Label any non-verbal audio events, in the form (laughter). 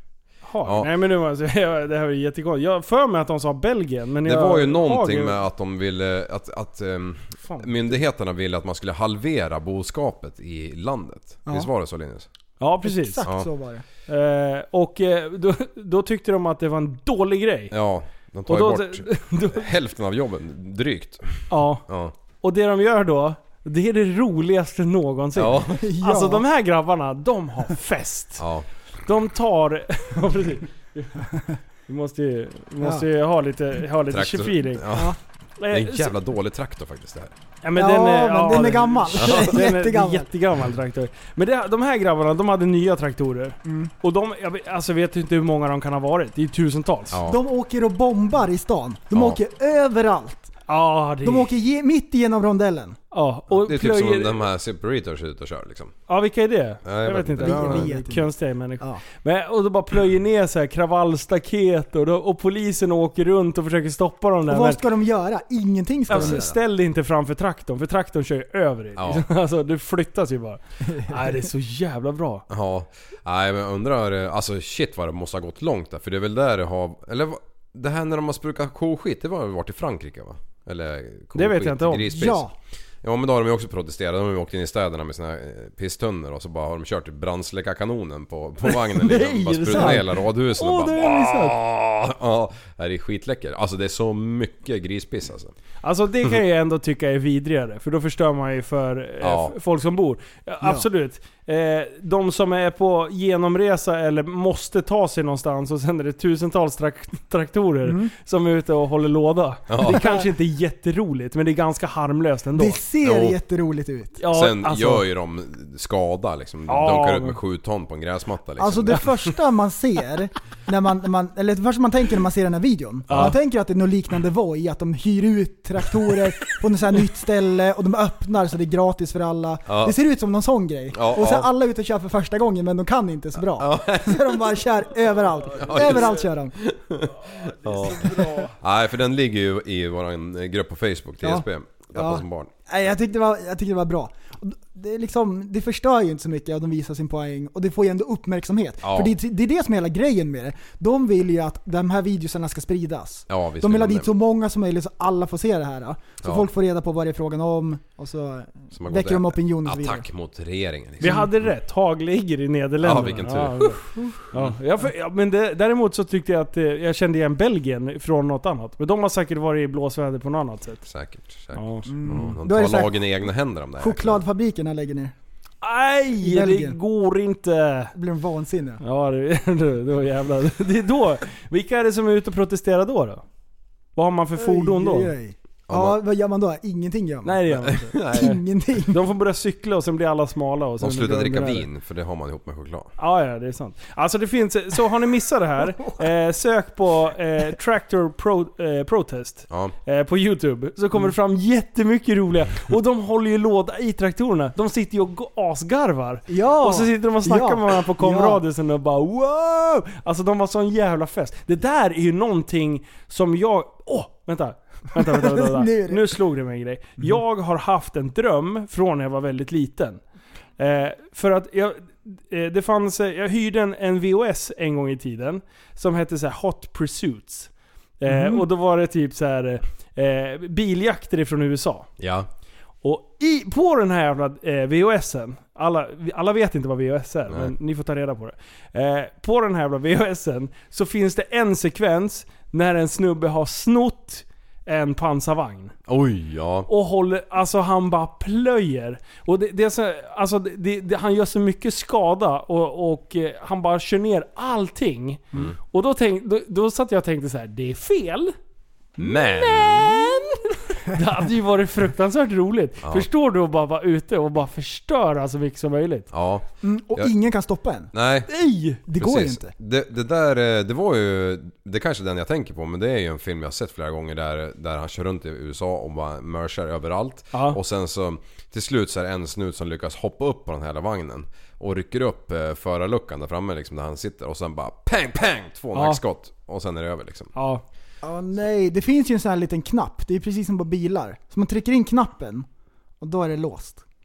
Haag. Ja. Nej men nu var jag, jag- (laughs) det här är jättekonstigt. Jag har för mig att de sa Belgien, men Det jag, var ju någonting Haag är- med att de ville... Att, att ehm, Fan. myndigheterna ville att man skulle halvera boskapet i landet. Ja. Visst var det så Linus? Ja, precis. Exakt Ja. så var det. Eh, och eh, då, då tyckte de att det var en dålig grej. Ja, de tar och ju då, (laughs) bort då, hälften av jobben, drygt. ja, Ja. och det de gör då, det är det roligaste någonsin. Ja. (laughs) Ja. Alltså de här grabbarna, de har fest. ja. De tar... (laughs) Ja, precis. Vi måste ju, vi måste ju ha lite, ha lite Traktor- feeling. Ja. Det är Eh, en jävla dålig traktor faktiskt det här. Ja men, Ja, den, är, men den (laughs) är gammal. den är (laughs) Jättegammal. jättegammal traktor. Men det, de här grabbarna, de hade nya traktorer. Mm. Och de, jag vet, alltså vet inte hur många de kan ha varit. Det är tusentals. Ja, Ja. De åker och bombar i stan. De Ja. åker överallt. det, De åker ge- mitt igenom rondellen. ja, och det är typ plöjer, som de här Super Eaters är ute och kör liksom. Ja vilka är det? Ja, jag jag vet vet inte. inte. Ja, Vi det är vet Konstiga människor. Ja. Men, och de bara plöjer ner så här kravallstaket och, då, och polisen åker runt och försöker stoppa dem där. Och men- vad ska de göra? Ingenting ska de Alltså, göra. ställ dig inte framför traktorn, för traktorn kör ju över dig. Ja. (laughs) Alltså, du flyttas ju (laughs) bara. Nej, det är så jävla bra. Ja. Nej men undrar, eh, alltså shit vad det måste ha gått långt där. För det är väl där det har, eller va- det här när de har sprukat koskit, det var väl varit i Frankrike va? Eller koskit, Det vet jag inte om. Grispiss. Ja. Ja men då har de ju också protesterat. De har ju åkt in i städerna med sina eh, pisstunnor och så bara har de kört brandsläckarkanonen på, på (laughs) vagnen liksom. Nej, bara är det sprutat sant? ner hela radhusen Åh, och bara... det har jag missat. Ja, det är skitläckert. Alltså det är så mycket grispiss alltså. Alltså (laughs) det kan jag ändå tycka är vidrigare, för då förstör man ju för eh, Ja. f- folk som bor. Ja, Absolut. Eh, de som är på genomresa eller måste ta sig någonstans och sen är det tusentals trak- traktorer som är ute och håller låda. Det kanske inte är jätteroligt, men det är ganska harmlöst ändå. Det ser Jo. jätteroligt ut. Ja, Sen alltså, gör ju de skada liksom. Du Ja, dunkar ut men- med sju ton på en gräsmatta liksom. Alltså det första man ser, när man, när man, eller det första man tänker när man ser den här videon, man tänker att det är något liknande Voi, att de hyr ut traktorer på något sånt här nytt ställe och de öppnar så det är gratis för alla. Ja. Det ser ut som någon sån grej. Ja, och så är ja. alla ute och kör för första gången men de kan inte så bra. (laughs) Så de bara kör överallt. just överallt kör de. Ja. Nej, för den ligger ju i vår eh, grupp på Facebook, Ja. TSB. Tappa Ja. som barn. Nej, jag tyckte det var, jag tyckte det var bra. Och Det, är liksom, det förstör ju inte så mycket att de visar sin poäng och det får ju ändå uppmärksamhet. Ja. För det, det är det som är hela grejen med det. De vill ju att de här videosarna ska spridas. Ja, visst de vill ha vill de dit det. så många som möjligt så alla får se det här. Så Ja. folk får reda på vad det är frågan om och så Som har gått väcker de i- opinion och så vidare. Attack mot regeringen liksom. Vi hade rätt, Haag ligger i Nederländerna. Ja, vilken tur. Ja, ja. jag för, ja, men det, däremot så tyckte jag att eh, jag kände igen Belgien från något annat. Men de har säkert varit i blåsväder på något annat sätt. Säkert, säkert. Ja. Mm. De Då är det så tar här- lagen i egna händer om det här. Chokladfabrikerna lägger ner. Nej, I det Belgien. går inte. Då blir de vansinniga. Ja, det, (laughs) det, då jävlar. Det är då. Vilka är det som är ute och protesterar då? då? Vad har man för fordon då? Oj, oj, oj. liksom. Ja, vad gör man då? Ingenting gör man. Nej, det gör man inte. (laughs) Nej. Ingenting. De får börja cykla och sen blir alla smala och sen De slutar blir dricka bräda. vin, för det har man ihop med choklad. Ja, ja, det är sant. Alltså det finns, så har ni missat det (laughs) här, eh, sök på eh, Tractor Pro, eh, Protest Ja. eh, på Youtube. Så Mm. kommer det fram jättemycket roliga. Och de håller ju låda i traktorerna. De sitter ju och go- asgarvar. Ja! Och så sitter de och snackar Ja. med varandra på komradisen och bara wow! Alltså de har sån jävla fest. Det där är ju någonting som jag... Åh! vänta. Vänta, vänta, vänta. vänta. (laughs) Nu är det- Mhm. nu slog det mig en grej. Jag har haft en dröm från när jag var väldigt liten. Eh, för att jag... eh, Det fanns, eh, jag hyrde en, en VOS en gång i tiden som hette så här Hot Pursuits. Eh, Mhm. Och då var det typ så här eh, biljakter ifrån USA. Ja. Mm. Och i, på den här jävla eh, VHSen, alla, vi- alla vet inte vad VHS är, Nej. men ni får ta reda på det. Eh, på den här jävla VHSen så finns det en sekvens när en snubbe har snott en pansarvagn. Oj, ja. Och håller, alltså han bara plöjer. Och det, det är så, alltså det- det, det, han gör så mycket skada och, och eh, han bara kör ner allting. Och då, tänk, då, då satt jag och tänkte så här: det är fel. Men! Det hade ju varit fruktansvärt roligt. Förstår du att bara vara ute och bara förstöra så mycket som möjligt? Ja. Mm, och Jag- ingen kan stoppa en. Nej. Nej! Det går ju Precis. inte. Det, det där, eh, det var ju, det kanske är den jag tänker på men det är ju en film jag har sett flera gånger där, där han kör runt i USA och bara mörsar överallt. Ja. Och sen så till slut så är det en snut som lyckas hoppa upp på den här jävla vagnen. Och rycker upp eh, förarluckan där framme liksom där han sitter och sen bara pang pang! Två Ja. nackskott. Och sen är det över liksom. Ja. Ja, nej. Det finns ju en sån här liten knapp. Det är precis som på bilar. Så man trycker in knappen och då är det låst.